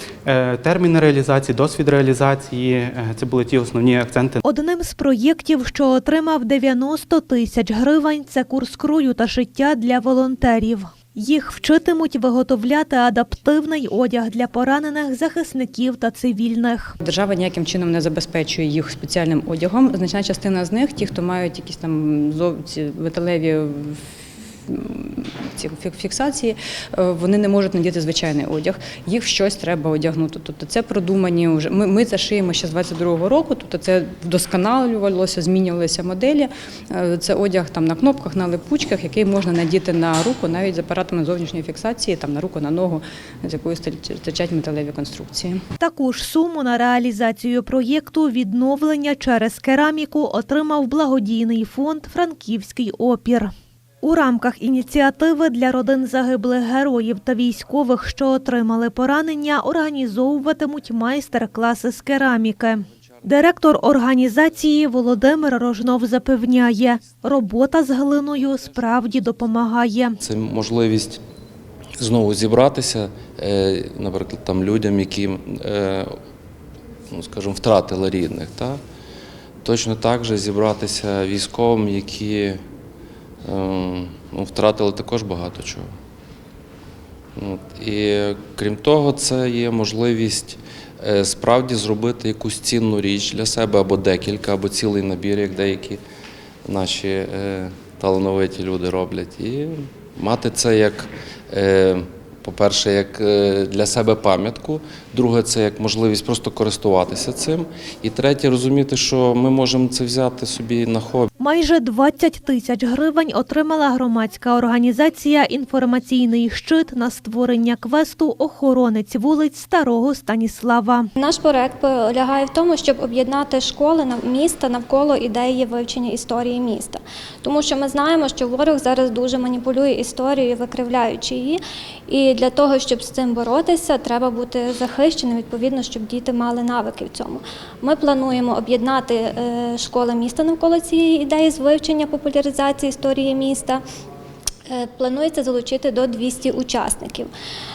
е, Терміни реалізації, досвід реалізації е, це були ті основні акценти. Одним з проєктів, що отримав 90 тисяч гривень, це курс крою та шиття для волонтерів. Їх вчитимуть виготовляти адаптивний одяг для поранених захисників та цивільних. Держава ніяким чином не забезпечує їх спеціальним одягом. Значна частина з них, ті, хто мають якісь там металеві ці фік- фіксації, е, вони не можуть надіти звичайний одяг. Їх щось треба одягнути. Тобто це продумані вже. Ми, ми це шиємо ще з 22-го року. Тобто це вдосконалювалося, змінювалися моделі. Е, Це одяг там на кнопках, на липучках, який можна надіти на руку навіть з апаратами зовнішньої фіксації, там на руку, на ногу, з якої стирчать металеві конструкції. Таку ж суму на реалізацію проєкту відновлення через кераміку отримав благодійний фонд Франківський опір. У рамках ініціативи для родин загиблих героїв та військових, що отримали поранення, організовуватимуть майстер-класи з кераміки. Директор організації Володимир Рожнов запевняє, робота з глиною справді допомагає. Це можливість знову зібратися, е, наприклад, там людям, які, е, ну, скажімо, втратили рідних. Та? Точно так же зібратися військовим, які ну, втратили також багато чого. От. І крім того, це є можливість е, справді зробити якусь цінну річ для себе або декілька, або цілий набір, як деякі наші е, талановиті люди роблять. І мати це як, е, по-перше, як е, для себе пам'ятку, друге, це як можливість просто користуватися цим. І третє, розуміти, що ми можемо це взяти собі на хобі. Майже 20 тисяч гривень отримала громадська організація «Інформаційний щит» на створення квесту «Охоронець вулиць Старого Станіслава». Наш проект полягає в тому, щоб об'єднати школи міста навколо ідеї вивчення історії міста. Тому що ми знаємо, що ворог зараз дуже маніпулює історією, викривляючи її. І для того, щоб з цим боротися, треба бути захищеним, відповідно, щоб діти мали навики в цьому. Ми плануємо об'єднати е, школи міста навколо цієї ідеї з вивчення популяризації історії міста. Е, Планується залучити до 200 учасників.